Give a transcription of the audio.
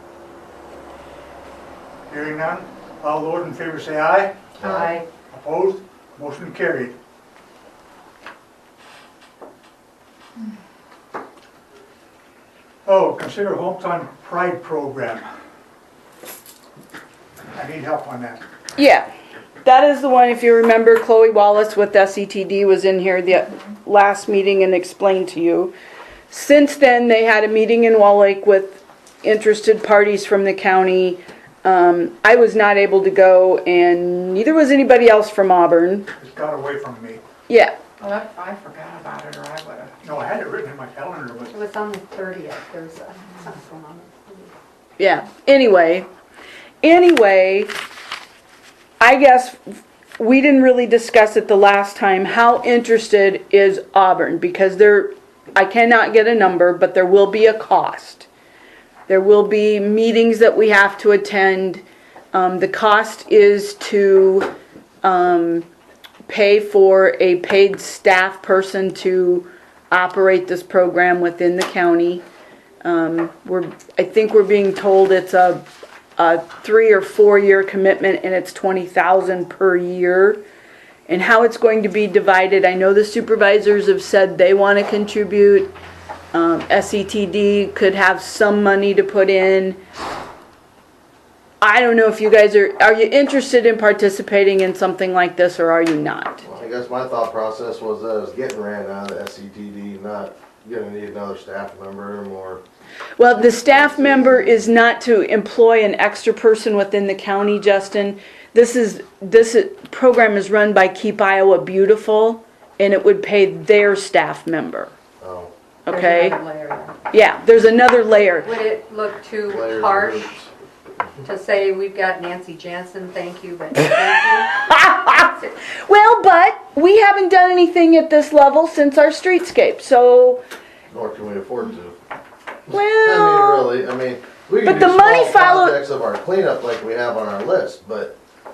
Hearing none, all those in favor say aye. I, Opposed? Motion carried. Oh, consider hometown pride program. I need help on that. Yeah, that is the one, if you remember, Chloe Wallace with SETD was in here the last meeting and explained to you. Since then, they had a meeting in Wall Lake with interested parties from the county. Um, I was not able to go and neither was anybody else from Auburn. It's got away from me. Yeah, Well, that- I forgot about it, or I would've. No, I had it written in my calendar, but it was on the thirtieth, there was uh, something going on. yeah, anyway, anyway, I guess we didn't really discuss it the last time, how interested is Auburn? Because there, I cannot get a number, but there will be a cost. There will be meetings that we have to attend. Um, the cost is to, um, pay for a paid staff person to operate this program within the county. Um, we're, I think we're being told it's a, a three or four-year commitment and it's twenty thousand per year. And how it's going to be divided, I know the supervisors have said they wanna contribute. Um, SETD could have some money to put in. I don't know if you guys are, are you interested in participating in something like this or are you not? Well, I guess my thought process was that I was getting ran out of the SCTD, not gonna need another staff member or more. Well, the staff member is not to employ an extra person within the county, Justin. This is, this i- program is run by Keep Iowa Beautiful, and it would pay their staff member, Oh, There's okay? another layer there. Yeah, there's another layer. Would it look too layers of harsh groups. to say we've got Nancy Jansen, thank you, but thank you? Well, but we haven't done anything at this level since our streetscape, so, Nor can we afford to. I well, mean, really, I mean, we But can the do money small follow- projects of our cleanup like we have on our list, but